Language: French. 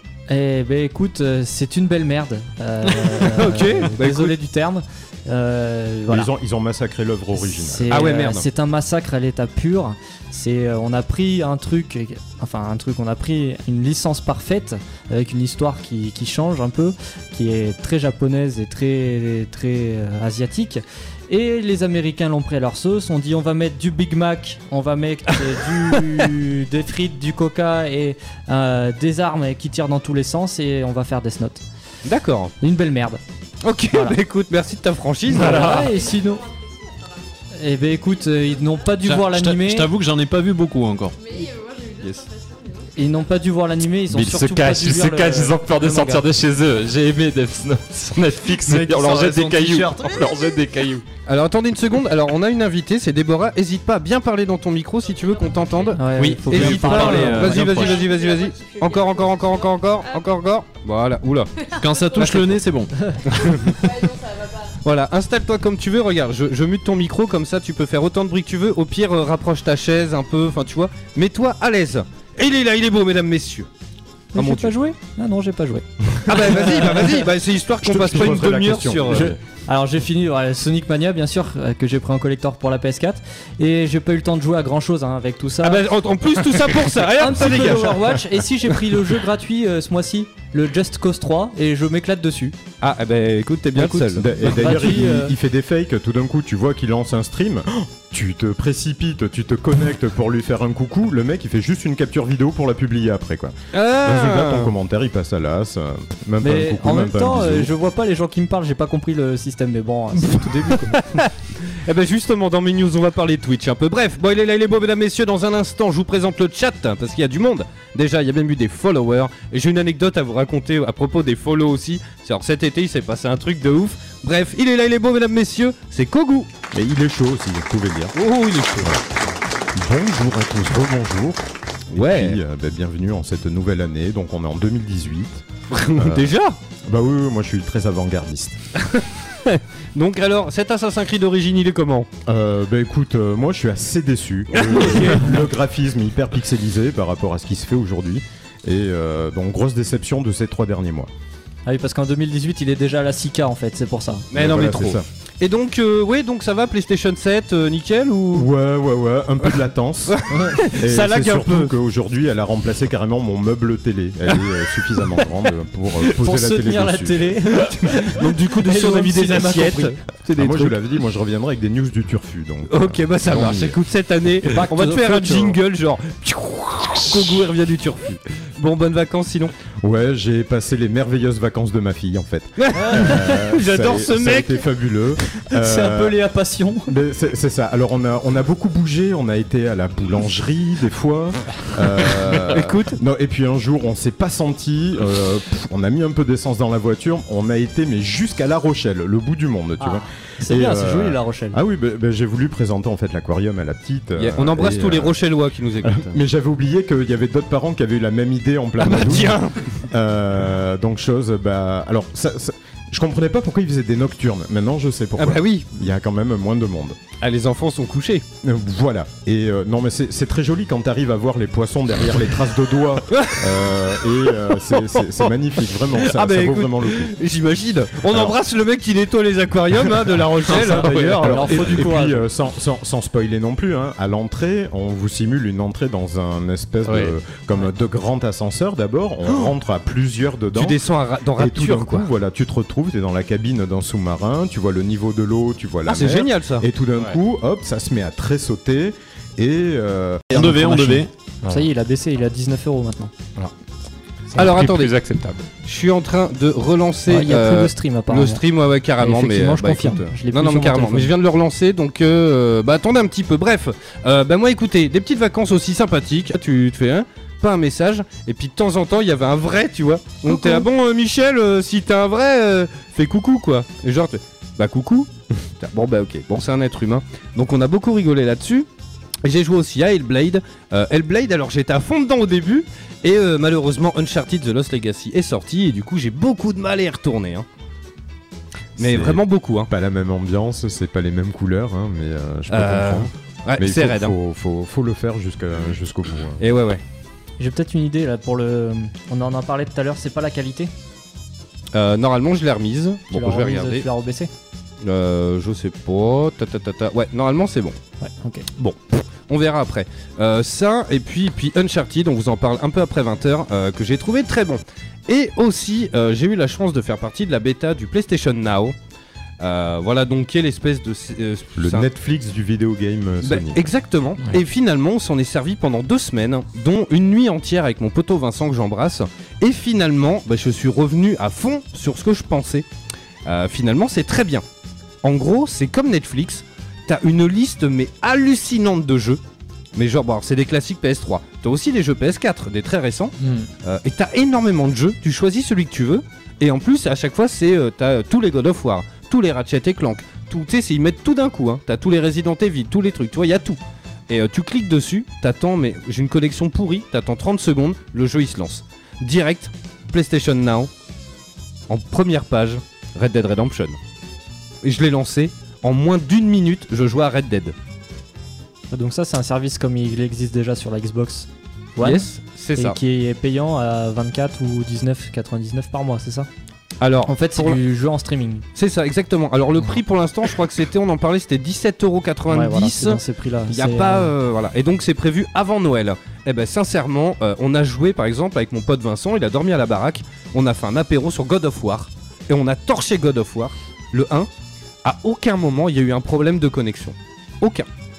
Eh ben écoute, euh, c'est une belle merde. Euh, Ok, euh, bah désolé du terme. Euh, voilà. Ils, ont, ils ont massacré l'œuvre originale. C'est, Ah ouais, euh, merde. c'est un massacre à l'état pur. C'est, euh, on a pris un truc, euh, enfin un truc, on a pris une licence parfaite avec une histoire qui, qui change un peu, qui est très japonaise et très très euh, asiatique. Et les Américains l'ont pris à leur sauce. On dit on va mettre du Big Mac, on va mettre euh, du, des frites, du Coca et euh, des armes qui tirent dans tous les sens et on va faire des Note. D'accord. Une belle merde. Ok, Voilà. bah écoute, merci de ta franchise. Voilà, et sinon. Eh ben écoute, euh, ils n'ont pas dû voir Je t'a- l'animé. Je t'avoue que j'en ai pas vu beaucoup encore. Mais euh, moi j'ai eu deux Yes. yes. Ils n'ont pas dû voir l'animé, ils ont ils se surtout pas cachent, dû ils se voir le- cachent, ils ont peur de le manga. sortir de chez eux. J'ai aimé Death Note sur Netflix, Le mec, on leur il jette sort des son cailloux. t-shirt. On leur jette des cailloux. Alors attendez une seconde, alors on a une invitée, c'est Déborah. Hésite pas à bien parler dans ton micro si tu veux qu'on t'entende. Ouais, Oui, ouais, faut et bien il Hésite pas, parler. parler, alors. euh, vas-y, bien vas-y, proche. vas-y, vas-y, vas-y. Encore, encore, encore, encore, encore, encore, encore. Voilà, oula. Ah, Quand ça touche le nez, c'est bon. Ouais, non, ça va pas. Voilà, installe-toi comme tu veux, regarde, je, je mute ton micro, comme ça tu peux faire autant de bruit que tu veux, au pire euh, rapproche ta chaise un peu, enfin tu vois, mets-toi à l'aise. Et il est là, il est beau, mesdames, messieurs. Ah, Mais mon j'ai Dieu. pas joué Ah non, j'ai pas joué. Ah bah vas-y, bah vas-y, bah, c'est histoire qu'on te- passe je pas te une poserai la demi-heure question. sur... euh, Je- Alors j'ai fini voilà, Sonic Mania, bien sûr, euh, que j'ai pris en collector pour la PS4, et j'ai pas eu le temps de jouer à grand chose avec tout ça. Ah bah en, en plus tout ça pour ça, un regarde, ça petit peu dégage. d'Overwatch, et si j'ai pris le jeu gratuit euh, ce mois-ci, le Just Cause 3, et je m'éclate dessus. Ah eh bah écoute, t'es bien Écoute, le seul. D- Et d'ailleurs, Gratuit, il, euh. il fait des fakes. Tout d'un coup, tu vois qu'il lance un stream. Oh, Tu te précipites, tu te connectes pour lui faire un coucou. Le mec, il fait juste une capture vidéo pour la publier après, quoi. Résultat, ton commentaire, il passe à l'as. euh, Même pas un Mais coucou, en même même pas temps, un euh, bisou. je vois pas les gens qui me parlent, j'ai pas compris le système, mais bon, euh, c'est le tout début. quoi. Eh ben justement, dans mes news, on va parler Twitch un peu. Bref, bon, il est là, il est beau, mesdames, messieurs. Dans un instant, je vous présente le chat, hein, parce qu'il y a du monde. Déjà, il y a même eu des followers. Et j'ai une anecdote à vous raconter à propos des follows aussi. C'est- Alors cet été, il s'est passé un truc de ouf. Bref, il est là, il est beau, mesdames, messieurs. C'est Kogu. Et il est chaud aussi, vous pouvez le dire. Oh, il est chaud. Bonjour à tous, rebonjour. Et Ouais. puis, euh, bah, bienvenue en cette nouvelle année. Donc, on est en 2018. Déjà Bah oui, oui, moi, je suis très avant-gardiste. Donc alors, cet Assassin's Creed d'origine, il est comment Euh, bah écoute, euh, moi je suis assez déçu. Euh, le graphisme hyper pixelisé par rapport à ce qui se fait aujourd'hui. Et euh, donc grosse déception de ces trois derniers mois. ah oui, parce qu'en 2018, il est déjà à la 6K en fait, c'est pour ça. Mais non, mais voilà, trop. c'est ça. Et donc, euh, ouais, donc ça va, PlayStation 7, euh, nickel ou Ouais, ouais, ouais, un peu de latence. Et Ça lag c'est un surtout peu. qu'aujourd'hui elle a remplacé carrément mon meuble télé. Elle est euh, suffisamment grande pour euh, poser Pour la télé soutenir la dessus. télé. Donc du coup, Et dessus, on a le mis des cinéma assiettes. compris. C'est Ah, des moi je trucs. vous l'avais dit, moi je reviendrai avec des news du turfu. Donc, euh, Ok, bah ça on marche. y est. Écoute, cette année, Back on va to te the faire un future. jingle genre. Kogu il revient du turfu. Bon, bonnes vacances sinon. Ouais, j'ai passé les merveilleuses vacances de ma fille en fait. Euh, J'adore ça a- ce Ça a mec. été fabuleux. C'est un Euh, peu Léa Passion. Mais C'est c'est ça. Alors on a, on a beaucoup bougé. On a été à la boulangerie des fois. Euh, Écoute. Non, et puis un jour, on s'est pas senti. euh, pff, on a mis un peu d'essence dans la voiture. On a été mais jusqu'à La Rochelle, le bout du monde, tu Ah. vois. C'est Et, euh, bien, c'est joli La Rochelle. Ah oui, bah, bah, j'ai voulu présenter en fait l'aquarium à la petite. euh, On embrasse et, tous les euh, Rochellois qui nous écoutent. Mais j'avais oublié qu'il y avait d'autres parents qui avaient eu la même idée en plein mois d'août. Ah bah, Tiens Euh, donc chose, bah alors ça, ça- je comprenais pas pourquoi ils faisaient des nocturnes. Maintenant, je sais Ah pourquoi. bah oui Il y a quand même moins de monde. Ah, les enfants sont couchés. Euh, Voilà. Et euh, non, mais c'est c'est très joli quand t'arrives à voir les poissons derrière les traces de doigts. Euh, et euh, c'est- c'est c'est magnifique, vraiment. Ça, Ah bah ça vaut écoute, vraiment le coup. J'imagine. On Alors- Ah, embrasse le mec qui nettoie les aquariums hein, de La Rochelle hein, d'ailleurs. Alors, alors, et, faut du et courage. puis, euh, sans, sans, sans spoiler non plus, hein, à l'entrée, on vous simule une entrée dans un espèce Ouais. de. comme de grand ascenseur d'abord. On rentre à plusieurs dedans. Oh Tu descends à ra- dans et tout d'un Rapture coup, quoi. voilà, tu te retrouves, t'es dans la cabine d'un sous-marin, tu vois le niveau de l'eau, tu vois la Ah, c'est mer. génial ça. Et tout d'un Ouais. coup, hop, ça se met à tressauter. Et. euh, On devait, on devait. Ça y est, il a baissé, il a 19 euros maintenant. C'est un Alors, prix attendez. plus acceptable. Je suis en train de relancer Ouais, Il y a euh, plus de stream apparemment. le stream ouais, ouais, carrément. Mais, Effectivement, euh, je bah, confirme. écoute, euh, Je l'ai non, plus non, sur mais mon carrément. téléphone. Mais je viens de le relancer, donc euh, bah, attendez un petit peu. Bref, euh, bah, moi, écoutez, des petites vacances aussi sympathiques. Ah, Tu te fais un, pas un message, et puis de temps en temps, il y avait un vrai, tu vois. Donc t'es ah bon, euh, Michel, euh, si t'es un vrai, euh, fais coucou, quoi. Et genre, tu fais, bah coucou. Putain, bon, bah ok, bon, c'est un être humain. Donc on a beaucoup rigolé là-dessus. Et J'ai joué aussi à Hellblade. Euh, Hellblade, alors j'étais à fond dedans au début, et euh, malheureusement Uncharted The Lost Legacy est sorti, et du coup j'ai beaucoup de mal à y retourner. hein. Mais C'est- vraiment beaucoup, hein. pas la même ambiance, c'est pas les mêmes couleurs, hein, mais euh, je peux Euh, comprendre. Ouais, Mais il c'est faut, raide. hein. faut, faut- faut le faire jusqu'à- jusqu'au bout. hein. Et ouais, ouais. J'ai peut-être une idée là pour le. On en a parlé tout à l'heure, c'est pas la qualité. Euh, normalement, je l'ai remise. Tu Bon, l'as je vais remise, regarder. Tu l'as rebaissé Euh, je sais pas. Ta, ta, ta, ta. Ouais, normalement, c'est bon. Ouais, ok. On verra après. Euh, ça, et puis, puis Uncharted, on vous en parle un peu après 20h, que j'ai trouvé très bon. Et aussi, euh, j'ai eu la chance de faire partie de la bêta du PlayStation Now. Euh, voilà donc qui est l'espèce de... euh, Le c'est un- Netflix du vidéo game euh, Bah, Sony. exactement. Ouais. Et finalement, on s'en est servi pendant deux semaines, dont une nuit entière avec mon poteau Vincent que j'embrasse. Et finalement, bah, je suis revenu à fond sur ce que je pensais. Euh, finalement, c'est très bien. En gros, c'est comme Netflix. T'as une liste mais hallucinante de jeux. Mais genre, bon, alors, c'est des classiques PS3. T'as aussi des jeux PS4, des très récents. Euh, et t'as énormément de jeux, tu choisis celui que tu veux, et en plus à chaque fois c'est euh, t'as euh, tous les God of War, tous les Ratchet et Clank, tout, tu sais c'est- ils mettent tout d'un coup, hein. t'as tous les Resident Evil, tous les trucs, tu vois, il y a tout. Et euh, tu cliques dessus, t'attends, mais j'ai une collection pourrie, t'attends 30 secondes, le jeu il se lance. Direct, PlayStation Now, en première page, Red Dead Redemption. Et je l'ai lancé, en moins d'une minute, je jouais à Red Dead. Donc ça, c'est un service comme il existe déjà sur la Xbox. One, Yes, c'est et ça. qui est payant à 24 ou 19,99 par mois, c'est ça Alors, En fait, c'est Pour du jeu en streaming. c'est ça, exactement. Alors le prix pour l'instant, je crois que c'était, on en parlait, c'était 17,90€. Ouais, voilà, c'est dans ces prix-là. Il y a C'est, pas euh, euh, voilà et donc c'est prévu avant Noël. Eh ben sincèrement, euh, on a joué par exemple avec mon pote Vincent, il a dormi à la baraque, on a fait un apéro sur God of War et on a torché God of War le 1. À aucun moment il y a eu un problème de connexion. Aucun.